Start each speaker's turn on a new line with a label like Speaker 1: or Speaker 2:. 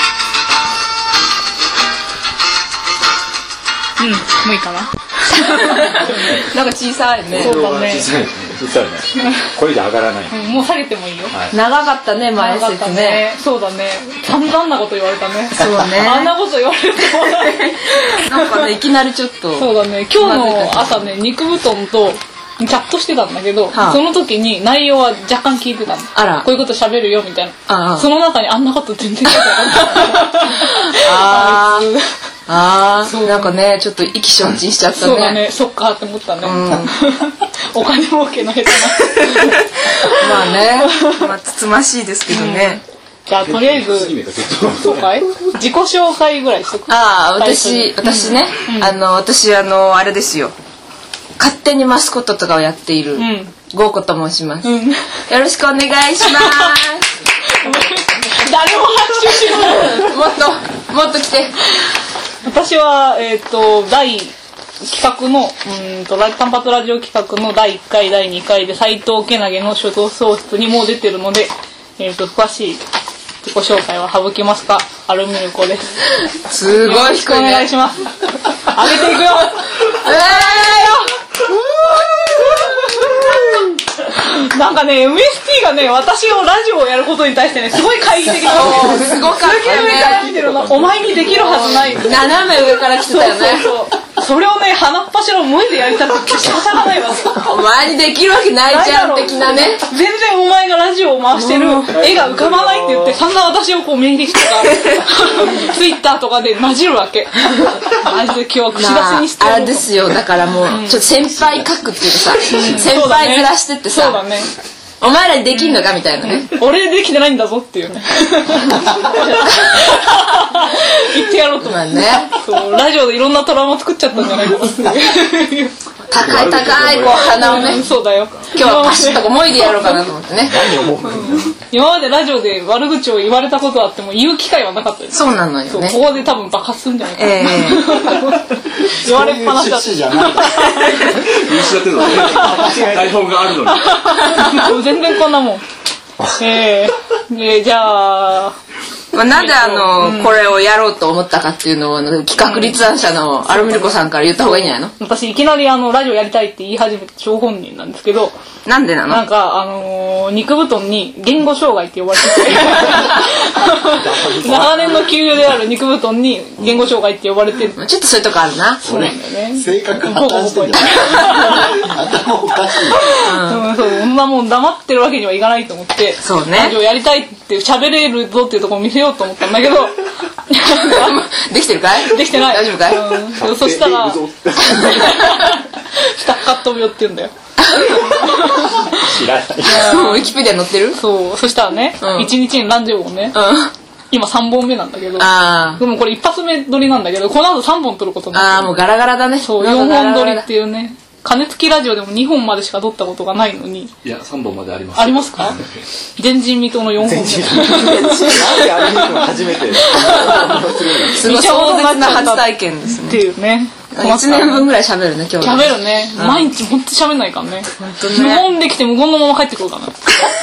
Speaker 1: うんもういい かな
Speaker 2: なんか小さいね
Speaker 1: そうだね
Speaker 3: た。言ったよね。声が上がらない。
Speaker 1: うんもう下げてもいいよ
Speaker 2: 長かったね前
Speaker 1: 長かっ
Speaker 2: 説
Speaker 1: た
Speaker 2: ね
Speaker 1: ねそうだねだんだんなこと言われたね
Speaker 2: そうね
Speaker 1: あんなこと言われると思わない
Speaker 2: なんかねいきなりちょっと
Speaker 1: そうだね今日の朝ね肉布団とチャットしてたんだけど、
Speaker 2: はあ
Speaker 1: その時に内容は若干聞いてたの
Speaker 2: あら
Speaker 1: こういうこと喋るよみたいな
Speaker 2: ああ
Speaker 1: その中にあんなこと全然出てなかった
Speaker 2: あー
Speaker 1: い
Speaker 2: あ
Speaker 1: そ
Speaker 2: ー
Speaker 1: う
Speaker 2: なんかねちょっと意気消沈しちゃっ
Speaker 1: つ
Speaker 2: た
Speaker 1: そうだ
Speaker 2: ね
Speaker 1: ねそっかーって思ったね、
Speaker 2: ん
Speaker 1: お金儲けの下手な
Speaker 2: まあ ねまあつつましいですけどね、
Speaker 1: じゃあとりあえず
Speaker 3: 次目が結構
Speaker 1: そうかい自己紹介ぐらいしとく
Speaker 2: ああ
Speaker 1: 最
Speaker 2: 私
Speaker 1: 初に
Speaker 2: 私ね、
Speaker 1: うん
Speaker 2: あの私あのあれですよ勝手にマスコットとかをやっている、
Speaker 1: ん
Speaker 2: ゴーコと申します、
Speaker 1: うん
Speaker 2: よろしくお願いし ます
Speaker 1: 誰も拍手しない
Speaker 2: もっともっと来て
Speaker 1: 私はえっ、と第企画のうーんとラ単発ラジオ企画の第1回第2回で斎藤けなげの書道喪失にもう出てるので、えっと詳しい自己紹介は省きますかアルミルコです
Speaker 2: す
Speaker 1: よ
Speaker 2: ご
Speaker 1: ろ
Speaker 2: い
Speaker 1: し
Speaker 2: 低
Speaker 1: くお
Speaker 2: いね
Speaker 1: 願いします 上げていくよ
Speaker 2: え
Speaker 1: なんかね MST がね私をラジオをやることに対してねすごい懐疑的な
Speaker 2: ー、すごかっ
Speaker 1: すげえ上から
Speaker 2: たね
Speaker 1: 見てるなお前にできるはずない
Speaker 2: 斜め上から来てたよね
Speaker 1: そうそうそうそれをね鼻っ柱を胸でやりたくて仕方がないわ
Speaker 2: お前にできるわけないじゃん的なね
Speaker 1: 全然お前がラジオを回してる絵が浮かばないって言って散々私をこう明撃とか ツイッターとかで混じるわけマジで今日は口出
Speaker 2: ま
Speaker 1: し
Speaker 2: あ
Speaker 1: にし、て
Speaker 2: あ
Speaker 1: やろ
Speaker 2: れ
Speaker 1: う
Speaker 2: ですよだからもう、ちょっと先輩格っていうかさ先
Speaker 1: そうだね
Speaker 2: 輩ずらしてって
Speaker 1: そう
Speaker 2: さ、
Speaker 1: だね
Speaker 2: お前らにできんのかみたいなね
Speaker 1: 俺できてないんだぞっていうね言ってやろうと思
Speaker 2: ま
Speaker 1: っ
Speaker 2: あ
Speaker 1: て
Speaker 2: ね
Speaker 1: そうラジオでいろんなトラウマ作っちゃったんじゃないかなっていう
Speaker 2: 考高い高いこう鼻をね
Speaker 1: そうだよ
Speaker 2: 今日はパシッとこうもいでやろうかなと思ってね
Speaker 1: 今までラジオで悪口を言われたことあっても言う機会はなかったです
Speaker 2: そうなのよ
Speaker 1: そう
Speaker 2: ね
Speaker 1: ここで多分爆発するんじゃないかな、
Speaker 2: ええ
Speaker 1: 言われっぱなしだっ
Speaker 4: そういう趣旨じゃない
Speaker 3: 見失ってるのね台本があるのに
Speaker 1: た 全然こん なもんええええじゃあ
Speaker 2: まあ、なんであの、これをやろうと思ったかっていうのをあの企画立案者のアルミルコさんから言った方がいいんじゃないの
Speaker 1: 私いきなりあのラジオやりたいって言い始めた張本人なんですけど
Speaker 2: なんでな
Speaker 1: なん
Speaker 2: の
Speaker 1: か、あのー肉布団に言語障害って呼ば れてて、長年の休業である肉布団に言語障害って呼ばれてる。
Speaker 2: ちょっとそういうとこあるな
Speaker 1: そうなんだよね。
Speaker 4: 性格破綻してんじゃない頭おかしいよ
Speaker 1: うん、そう、そんなもん黙ってるわけにはいかないと思って、
Speaker 2: そうね
Speaker 1: ラジオやりたいって喋れるぞっていうところを見せようと思ったんだけど、
Speaker 2: できてるかい
Speaker 1: できてない。
Speaker 2: 大丈夫かい、
Speaker 1: うんそうそしたら、スタッカット病って言うんだよ。
Speaker 3: 知らない
Speaker 2: ウィキペディア載ってるうん
Speaker 1: そう、そしたらね、
Speaker 2: うん
Speaker 1: 一日に何十本ね、
Speaker 2: あ
Speaker 1: 今3本目なんだけど、
Speaker 2: あ
Speaker 1: でもこれ一発目撮りなんだけど、この後3本撮ることにな
Speaker 2: ああ
Speaker 1: ってる
Speaker 2: もうガラガラだね
Speaker 1: そう、
Speaker 2: なん
Speaker 1: 4
Speaker 2: かガラ
Speaker 1: 本
Speaker 2: ガ
Speaker 1: 撮
Speaker 2: ラ
Speaker 1: り
Speaker 2: だ
Speaker 1: っていうね。金付きラジオでも2本までしか撮ったことがないのに。
Speaker 3: いや3本まであります
Speaker 1: ありますか前人未到の4本目。
Speaker 3: なんであれ見るの初めて
Speaker 2: すごい壮絶な初体験です
Speaker 1: っ
Speaker 2: ね
Speaker 1: ていうね。困っ
Speaker 2: 1
Speaker 1: た
Speaker 2: 年分ぐらい喋るね今日
Speaker 1: 喋るね。毎日ほんと喋んないからね。
Speaker 2: 当ね
Speaker 1: 無言できて無言のまま帰ってく るからね。